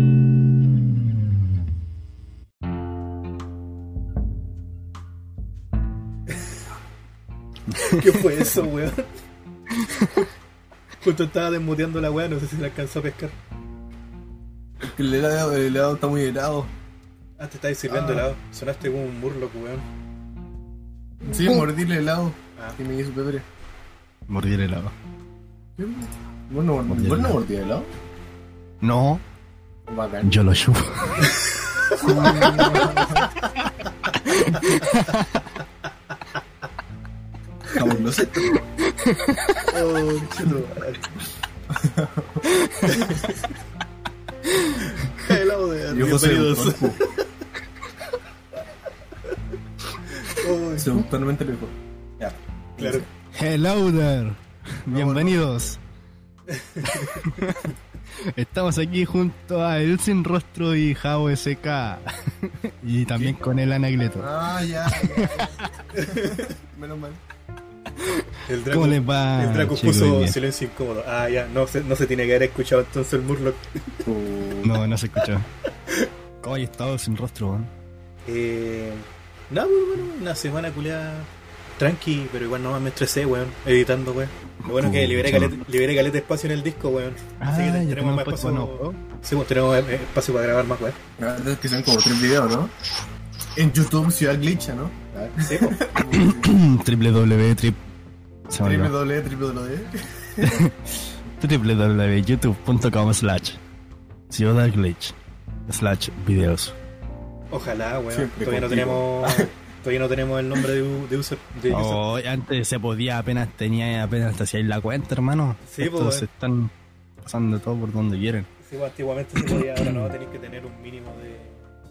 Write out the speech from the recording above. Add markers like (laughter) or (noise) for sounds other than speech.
¿Qué fue eso, weón? Justo estaba desmuteando la weá, no sé si la alcanzó a pescar. El helado, el helado está muy helado. Ah, te estáis sirviendo Ah. helado. Sonaste como un murloc, weón. Sí, mordí el helado. Ah. Y me hizo pebre. Mordí el helado. ¿Vos no, mordí el ¿vos no helado. mordí el helado? No, (laughs) Bacán. yo lo chupo. Estamos los Oh, chulo. helado de Yo bienvenidos. José (laughs) Oh, Seductoramente le dijo. Ya. claro. Hello there. (laughs) Bienvenidos. Estamos aquí junto a El Sin Rostro y Jao SK. y también con el Anagleto. Ah, ya. ya. (laughs) Menos mal. El Draco, ¿Cómo les va? el Draco chicos? puso Hoy día. silencio incómodo. Ah, ya, no se, no se tiene que haber escuchado entonces el murloc. No, no se escuchó. ¿Cómo he estado sin rostro, (clears throat) weón? Eh, nada, pues, bueno, una semana culiada tranqui, pero igual nomás me estresé, weón, editando, weón. Lo bueno es que Pucha. liberé caleta, liberé caleta de espacio en el disco, weón. Así que Ah, te- tenemos ya tenemos más espacio. espacio, Sí, pues, tenemos eh, espacio para grabar más, weón. La verdad es que son como tres videos, ¿no? En YouTube Ciudad Glitcha, ¿no? Sí, pues. (laughs) www trip se me olvidó. Triple E, triple W. www.youtube.com slash Ciudad Glitch slash videos. Ojalá, weón. Siempre todavía no contigo. tenemos. Todavía no tenemos el nombre de, u- de user. De user. Oh, antes se podía, apenas tenía, apenas te hacíais la cuenta, hermano. Sí, Estos pues, se eh. están pasando todo por donde quieren. Sí, pues, antiguamente se podía, ahora no, tenéis que tener un mínimo de,